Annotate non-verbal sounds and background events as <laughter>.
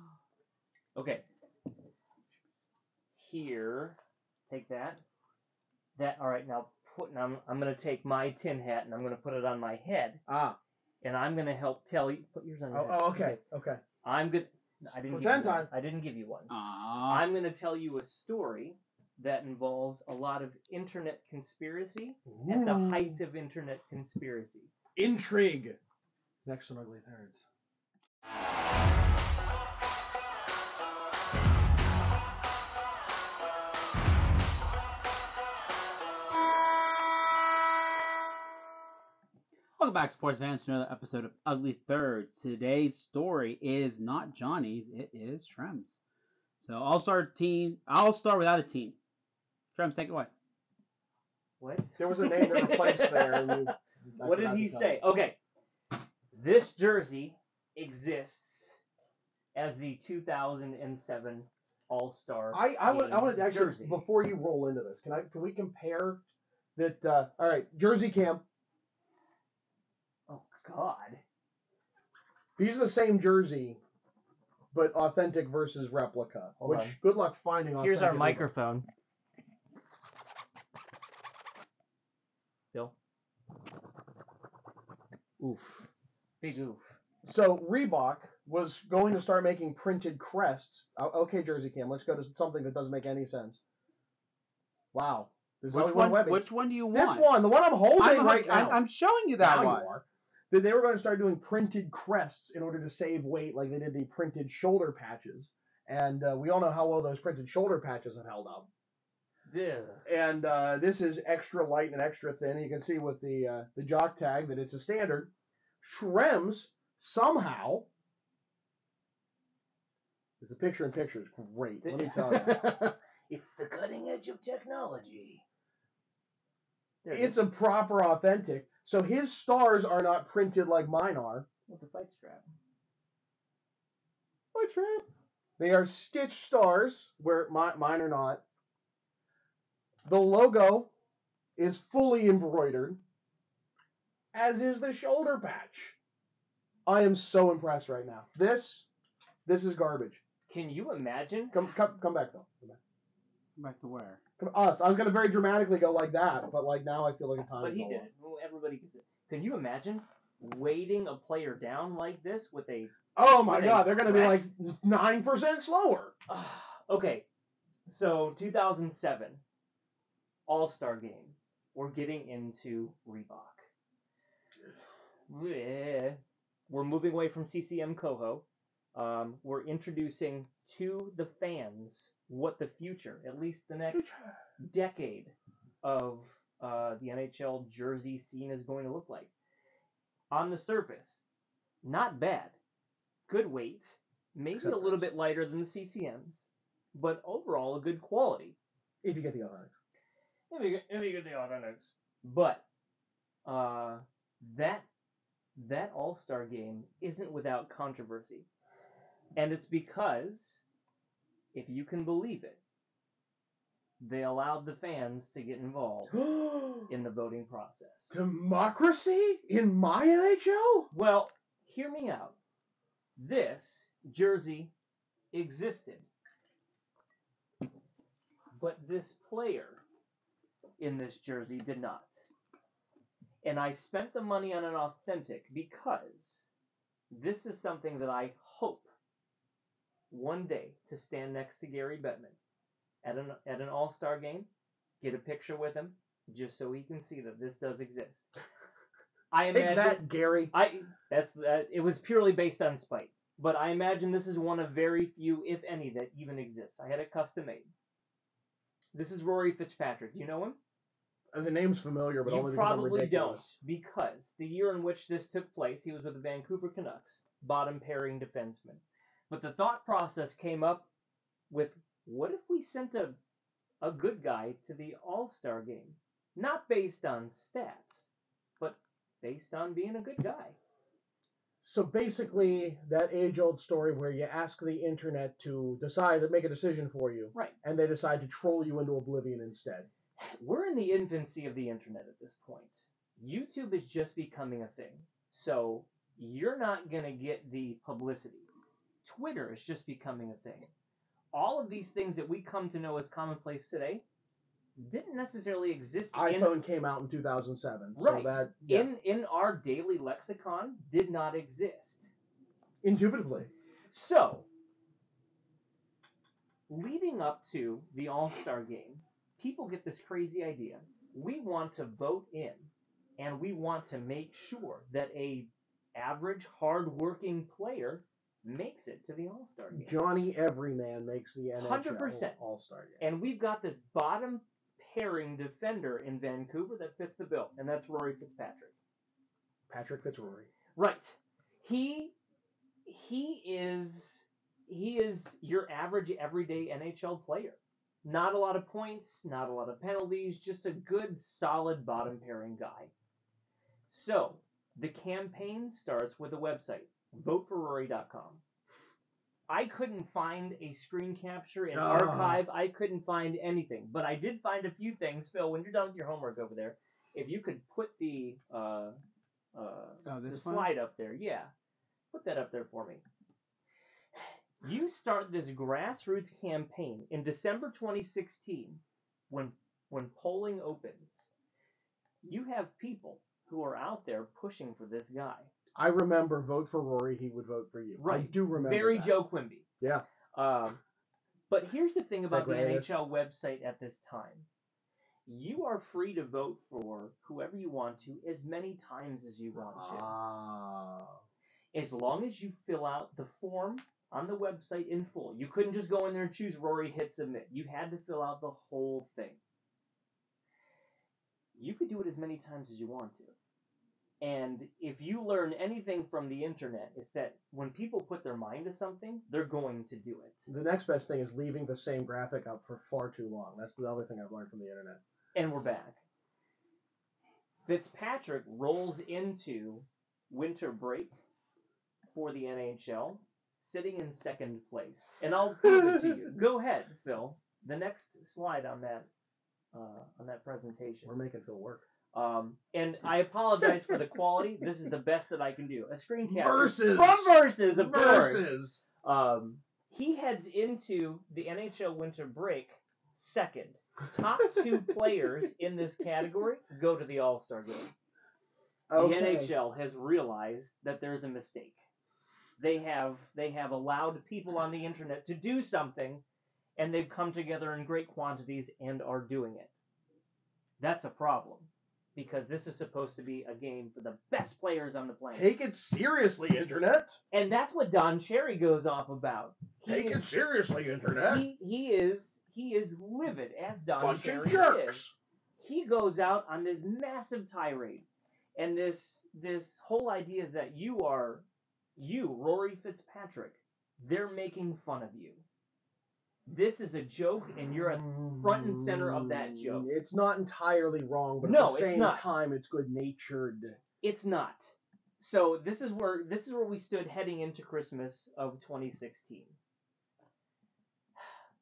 Okay. Here, take that. That. All right. Now, put. Now I'm, I'm gonna take my tin hat and I'm gonna put it on my head, Ah. and I'm gonna help tell you. Put yours on your Oh, head. oh okay. Okay. I'm good. I didn't give you one. I didn't give you one. Aww. I'm gonna tell you a story that involves a lot of internet conspiracy at the Ooh. height of internet conspiracy. Intrigue. Next on Ugly Nerds. Welcome back, sports fans, to another episode of Ugly Thirds. Today's story is not Johnny's, it is Trem's. So, All Star team, I'll start without a team. Trems, take it away. What? There was a name to replace there. And you, I What did he say? Okay. This jersey exists as the 2007 All Star. I I would I want to actually jersey. before you roll into this. Can I can we compare that? Uh, all right, Jersey Cam. Oh God. These are the same jersey, but authentic versus replica. Hold which on. good luck finding. Here's our microphone. Bill. Oof. Big oof. So Reebok was going to start making printed crests. Okay, Jersey Cam. Let's go to something that doesn't make any sense. Wow. This Which only one, which one do you want? This one, the one I'm holding I'm, right I'm, now. I'm showing you that Now you one. are. That they were going to start doing printed crests in order to save weight, like they did the printed shoulder patches. And uh, we all know how well those printed shoulder patches have held up. Yeah. And uh, this is extra light and extra thin. You can see with the uh, the jock tag that it's a standard. Shrems somehow. It's a picture in picture is great. Let me <laughs> tell you. it's the cutting edge of technology. It it's is. a proper authentic. So his stars are not printed like mine are. with the fight strap. White strap. They are stitched stars, where my, mine are not. The logo is fully embroidered, as is the shoulder patch. I am so impressed right now. This, this is garbage. Can you imagine? Come, come, come back though. Come back. Back to where? Come, us. I was gonna very dramatically go like that, but like now I feel like a time. But he did. Well, Everybody gets it. Can you imagine weighting a player down like this with a Oh my god, they're gonna be like nine percent slower. <sighs> okay, so 2007 All Star Game. We're getting into Reebok. We're moving away from CCM Koho. Um, we're introducing to the fans what the future, at least the next decade of uh, the NHL jersey scene is going to look like. On the surface, not bad. Good weight, maybe Except a little bit lighter than the CCMs, but overall a good quality. If you get the authentic. If you get, if you get the authentics. But uh, that that All Star game isn't without controversy, and it's because, if you can believe it, they allowed the fans to get involved <gasps> in the voting process. Democracy in my NHL? Well, hear me out. This jersey existed. But this player in this jersey did not. And I spent the money on an authentic because this is something that I hope one day to stand next to Gary Bettman at an at an All-Star game, get a picture with him just so he can see that this does exist. I imagine that, Gary. I that's that. It was purely based on spite, but I imagine this is one of very few, if any, that even exists. I had it custom made. This is Rory Fitzpatrick. Do you know him? And the name's familiar, but you only probably don't, because the year in which this took place, he was with the Vancouver Canucks, bottom pairing defenseman. But the thought process came up with, what if we sent a a good guy to the All Star game, not based on stats, but based on being a good guy. So basically, that age-old story where you ask the internet to decide to make a decision for you, Right. and they decide to troll you into oblivion instead. We're in the infancy of the internet at this point. YouTube is just becoming a thing. So you're not going to get the publicity. Twitter is just becoming a thing. All of these things that we come to know as commonplace today didn't necessarily exist in, iPhone came out in 2007, Right. so that yeah, in in our daily lexicon did not exist. indubitably. So, leading up to the All Star game, people get this crazy idea. We want to vote in, and we want to make sure that a average, hardworking player makes it to the All Star game. Johnny Everyman makes the NHL 100%. All Star game. And we've got this bottom pairing defender in Vancouver that fits the bill, and that's Rory Fitzpatrick. Patrick Fitzroy. Right. He he is he is your average everyday NHL player. Not a lot of points, not a lot of penalties, just a good solid bottom pairing guy. So, the campaign starts with a website, voteforrory.com. I couldn't find a screen capture, an Ah. archive, I couldn't find anything, but I did find a few things. Phil, when you're done with your homework over there, if you could put the uh, uh, Oh, the slide up there. Yeah. Put that up there for me. You start this grassroots campaign in December 2016 when when polling opens. You have people who are out there pushing for this guy. I remember vote for Rory, he would vote for you. Right. I do remember. Barry that. Joe Quimby. Yeah. Um, but here's the thing about the. NHL website at this time. You are free to vote for whoever you want to as many times as you want to. Ah. as long as you fill out the form on the website in full. You couldn't just go in there and choose Rory, hit submit. You had to fill out the whole thing. You could do it as many times as you want to. And if you learn anything from the internet, it's that when people put their mind to something, they're going to do it. The next best thing is leaving the same graphic up for far too long. That's the other thing I've learned from the internet. And we're back. Fitzpatrick rolls into winter break for the NHL, sitting in second place. And I'll prove it to you. <laughs> Go ahead, Phil. The next slide on that uh, on that presentation. We're making Phil work. Um, and I apologize for the quality. This is the best that I can do. A screen capture Versus. from versus, of course. Versus. Um, he heads into the NHL winter break second. Top two <laughs> players in this category go to the All Star game. Okay. The NHL has realized that there's a mistake. They have they have allowed people on the internet to do something, and they've come together in great quantities and are doing it. That's a problem because this is supposed to be a game for the best players on the planet, Take it seriously, internet. and that's what Don Cherry goes off about. He Take is- it seriously, internet. he he is he is livid as Don Bunch Cherry is. He goes out on this massive tirade, and this this whole idea is that you are you Rory Fitzpatrick. They're making fun of you. This is a joke, and you're at front and center of that joke. Mm, It's not entirely wrong, but No, at the same not. time, it's good natured. It's not. So this is where this is where we stood heading into Christmas of 2016.